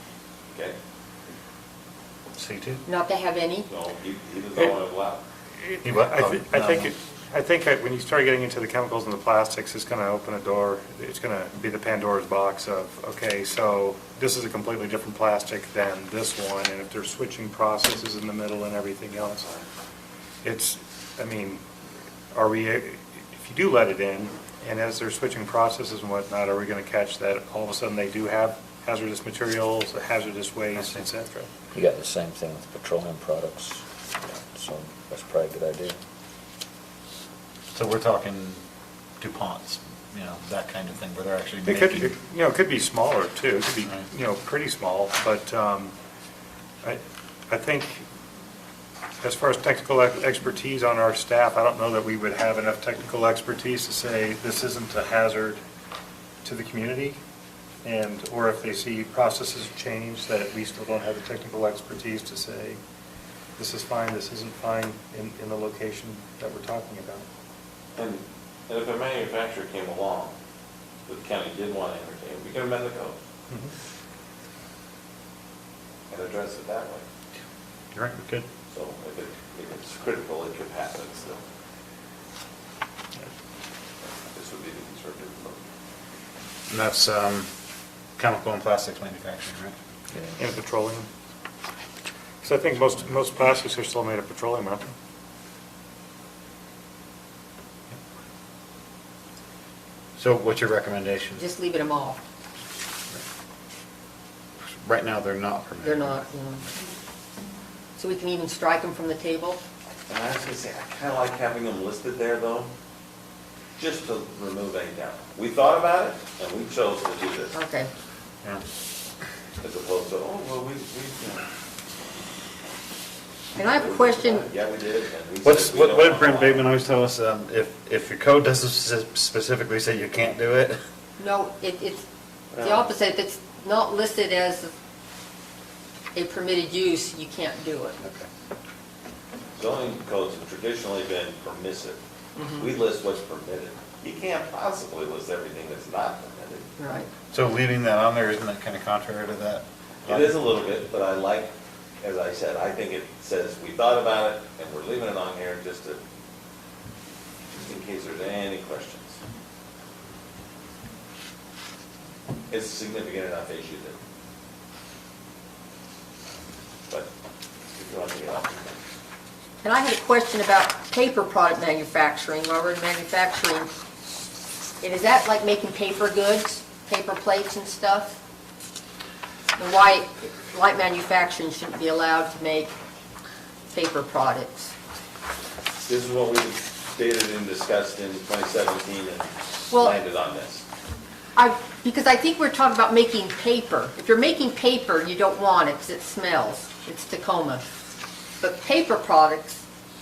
Okay, C2? Not to have any? no, he, he doesn't want to allow. You what? I thi- I Oh, think, no. it- I think that when you start getting into the chemicals and the plastics, it's gonna open a door, it's gonna be the Pandora's box of, okay, so this is a completely different plastic than this one, and if they're switching processes in the middle and everything else, it's, I mean, are we, if you do let it in, and as they're switching processes and whatnot, are we gonna catch that all of a sudden they do have hazardous materials, hazardous waste, et cetera? You got the same thing with petroleum products, so that's probably a good idea. So we're talking DuPonts, you know, that kind of thing, where they're actually It could, making. it- you know, it could be smaller too, it could be, Right. you know, pretty small, but um, I, I think as far as technical ex- expertise on our staff, I don't know that we would have enough technical expertise to say this isn't a hazard to the community. And, or if they see processes change, that we still don't have the technical expertise to say this is fine, this isn't fine in, in the location that we're talking about. And, and if a manufacturer came along that the county did want to entertain, we can amend the code Mm-hmm. and address it that way. You're right, we could. So if it, if it's critical, it could happen still. This would be the conservative approach. And that's um, chemical and plastics manufacturing, right? Yeah. And petroleum. Because I think most, most plastics are still made of petroleum, aren't they? So what's your recommendation? Just leaving them all? Right now, they're not permitted. They're not, you know. So we can even strike them from the table? And I was gonna say, I kind of like having them listed there though, just to remove any doubt. We thought about it and we chose to do this. Okay. Yeah. As opposed to, oh, well, we, we, you know. And I have a question. Yeah, we did. and we said What's, we what don't what did want Brent to. Bateman always tell us? um, If, if your code doesn't spe- specifically say you can't do it, No, it, it's the Yeah. opposite. If it's not listed as a permitted use, you can't do it. Zoning codes have traditionally been permissive. Mm-hmm. We list what's permitted. You can't possibly list everything that's not permitted. Right. so leaving that on there, isn't that kind of contrary to that? It is a little bit, but I like, as I said, I think it says we thought about it and we're leaving it on here just to, just in case there's any questions. It's a significant enough issue that. But if you want to get off. And I had a question about paper product manufacturing, while we're in manufacturing. And is that like making paper goods, paper plates and stuff? And why light manufacturing shouldn't be allowed to make paper products? This is what we stated and discussed in 2017 and Well- landed on this. I, because I think we're talking about making paper. If you're making paper, you don't want it because it smells. It's Tacoma. But paper products,